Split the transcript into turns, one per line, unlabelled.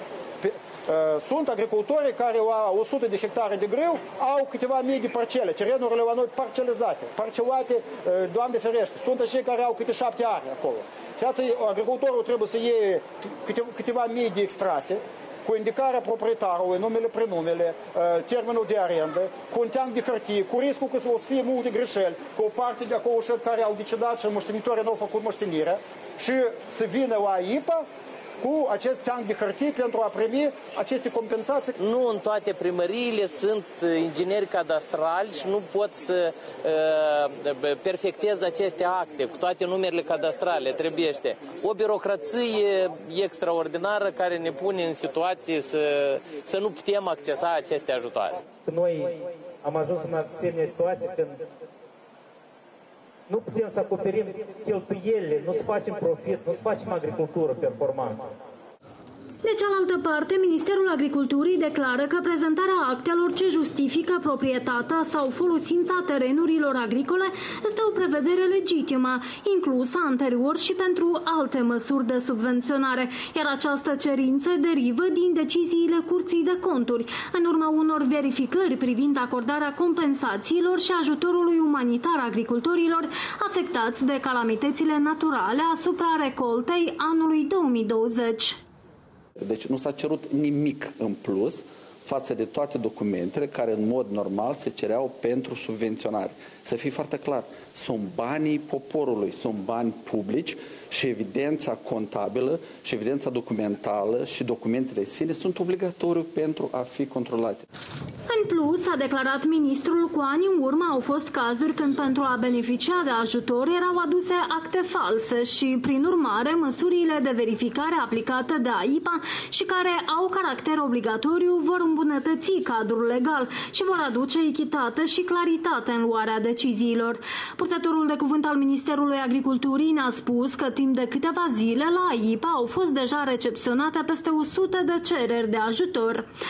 Uh, sunt agricultori care au 100 de hectare de greu, au câteva mii de parcele, terenurile la noi parcelizate, parcelate, uh, Doamne ferește, sunt cei care au câte șapte ani acolo. Și atât agricultorul trebuie să iei câteva, câteva mii de extrase, cu indicarea proprietarului, numele, prenumele, uh, termenul de arendă, cu un teanc de hârtie, cu riscul că o să fie multe greșeli, cu o parte de acolo care au decidat și moștenitorii nu au făcut moștenirea și să vină la IPA cu acest teanc de hârtie pentru a primi aceste compensații.
Nu în toate primăriile sunt uh, ingineri cadastrali și nu pot să uh, perfecteze aceste acte cu toate numerele cadastrale. Trebuiește o birocrație extraordinară care ne pune în situație să, să nu putem accesa aceste ajutoare.
Noi am ajuns în asemenea situație când nu putem să acoperim cheltuielile, nu să facem profit, nu să facem agricultură performantă.
De cealaltă parte, Ministerul Agriculturii declară că prezentarea actelor ce justifică proprietatea sau folosința terenurilor agricole este o prevedere legitimă, inclusă anterior și pentru alte măsuri de subvenționare, iar această cerință derivă din deciziile Curții de Conturi, în urma unor verificări privind acordarea compensațiilor și ajutorului umanitar agricultorilor afectați de calamitățile naturale asupra recoltei anului 2020.
Deci nu s-a cerut nimic în plus față de toate documentele care în mod normal se cereau pentru subvenționare. Să fie foarte clar, sunt banii poporului, sunt bani publici și evidența contabilă și evidența documentală și documentele sine sunt obligatoriu pentru a fi controlate.
În plus, a declarat ministrul, cu ani în urmă au fost cazuri când pentru a beneficia de ajutor erau aduse acte false și, prin urmare, măsurile de verificare aplicate de AIPA și care au caracter obligatoriu vor îmbunătăți cadrul legal și vor aduce echitate și claritate în luarea deciziilor. Purtătorul de cuvânt al Ministerului Agriculturii ne-a spus că timp de câteva zile la AIPA au fost deja recepționate peste 100 de cereri de ajutor.